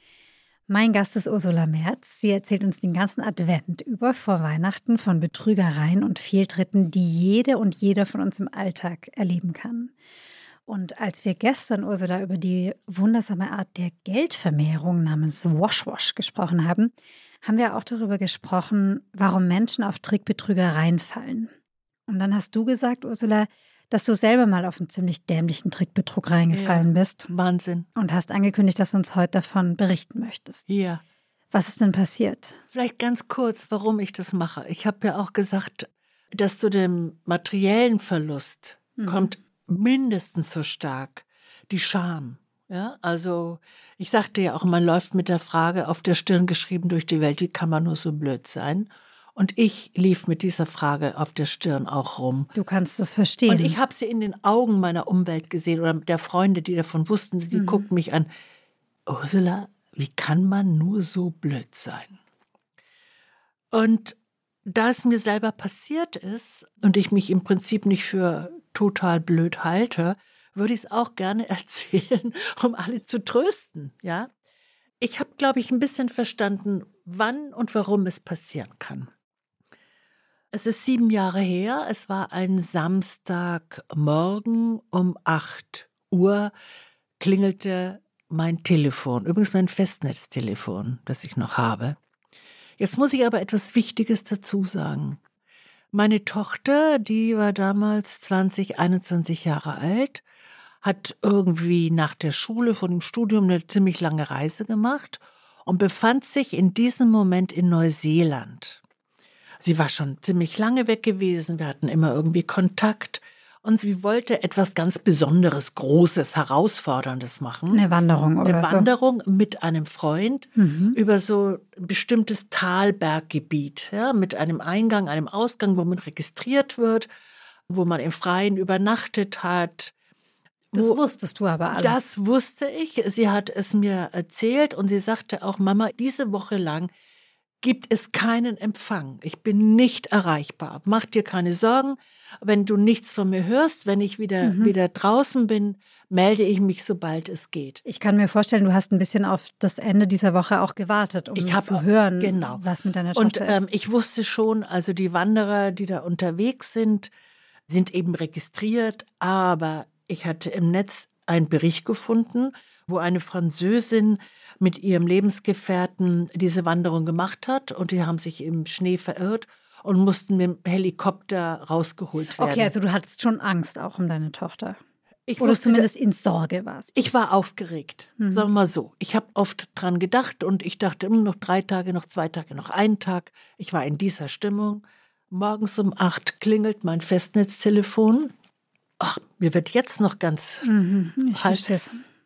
Mein Gast ist Ursula Merz. Sie erzählt uns den ganzen Advent über vor Weihnachten von Betrügereien und Fehltritten, die jede und jeder von uns im Alltag erleben kann. Und als wir gestern, Ursula, über die wundersame Art der Geldvermehrung namens Wash Wash gesprochen haben, haben wir auch darüber gesprochen, warum Menschen auf Trickbetrügereien fallen. Und dann hast du gesagt, Ursula, dass du selber mal auf einen ziemlich dämlichen Trickbetrug reingefallen ja, bist. Wahnsinn. Und hast angekündigt, dass du uns heute davon berichten möchtest. Ja. Was ist denn passiert? Vielleicht ganz kurz, warum ich das mache. Ich habe ja auch gesagt, dass zu dem materiellen Verlust mhm. kommt mindestens so stark die Scham. Ja, also ich sagte ja auch, man läuft mit der Frage auf der Stirn geschrieben durch die Welt, wie kann man nur so blöd sein? Und ich lief mit dieser Frage auf der Stirn auch rum. Du kannst das verstehen. Und ich habe sie in den Augen meiner Umwelt gesehen oder der Freunde, die davon wussten, sie mhm. guckten mich an. Ursula, wie kann man nur so blöd sein? Und da es mir selber passiert ist und ich mich im Prinzip nicht für total blöd halte, würde ich es auch gerne erzählen, um alle zu trösten, ja. Ich habe, glaube ich, ein bisschen verstanden, wann und warum es passieren kann. Es ist sieben Jahre her, es war ein Samstagmorgen um acht Uhr, klingelte mein Telefon, übrigens mein Festnetztelefon, das ich noch habe. Jetzt muss ich aber etwas Wichtiges dazu sagen. Meine Tochter, die war damals 20, 21 Jahre alt, hat irgendwie nach der Schule von dem Studium eine ziemlich lange Reise gemacht und befand sich in diesem Moment in Neuseeland. Sie war schon ziemlich lange weg gewesen, wir hatten immer irgendwie Kontakt und sie wollte etwas ganz Besonderes, Großes, Herausforderndes machen. Eine Wanderung oder Eine Wanderung so. mit einem Freund mhm. über so ein bestimmtes Talberggebiet, ja, mit einem Eingang, einem Ausgang, wo man registriert wird, wo man im Freien übernachtet hat, das Wo, wusstest du aber alles. Das wusste ich. Sie hat es mir erzählt und sie sagte auch, Mama, diese Woche lang gibt es keinen Empfang. Ich bin nicht erreichbar. Mach dir keine Sorgen. Wenn du nichts von mir hörst, wenn ich wieder, mhm. wieder draußen bin, melde ich mich, sobald es geht. Ich kann mir vorstellen, du hast ein bisschen auf das Ende dieser Woche auch gewartet, um ich zu hören, genau. was mit deiner Tochter Und ähm, ich wusste schon, also die Wanderer, die da unterwegs sind, sind eben registriert, aber ich hatte im Netz einen Bericht gefunden, wo eine Französin mit ihrem Lebensgefährten diese Wanderung gemacht hat und die haben sich im Schnee verirrt und mussten mit dem Helikopter rausgeholt werden. Okay, also du hattest schon Angst auch um deine Tochter. Ich Oder zumindest in Sorge warst. Ich war aufgeregt, mhm. sagen wir mal so. Ich habe oft dran gedacht und ich dachte immer noch drei Tage, noch zwei Tage, noch einen Tag. Ich war in dieser Stimmung. Morgens um acht klingelt mein Festnetztelefon ach, mir wird jetzt noch ganz mhm, ich halt.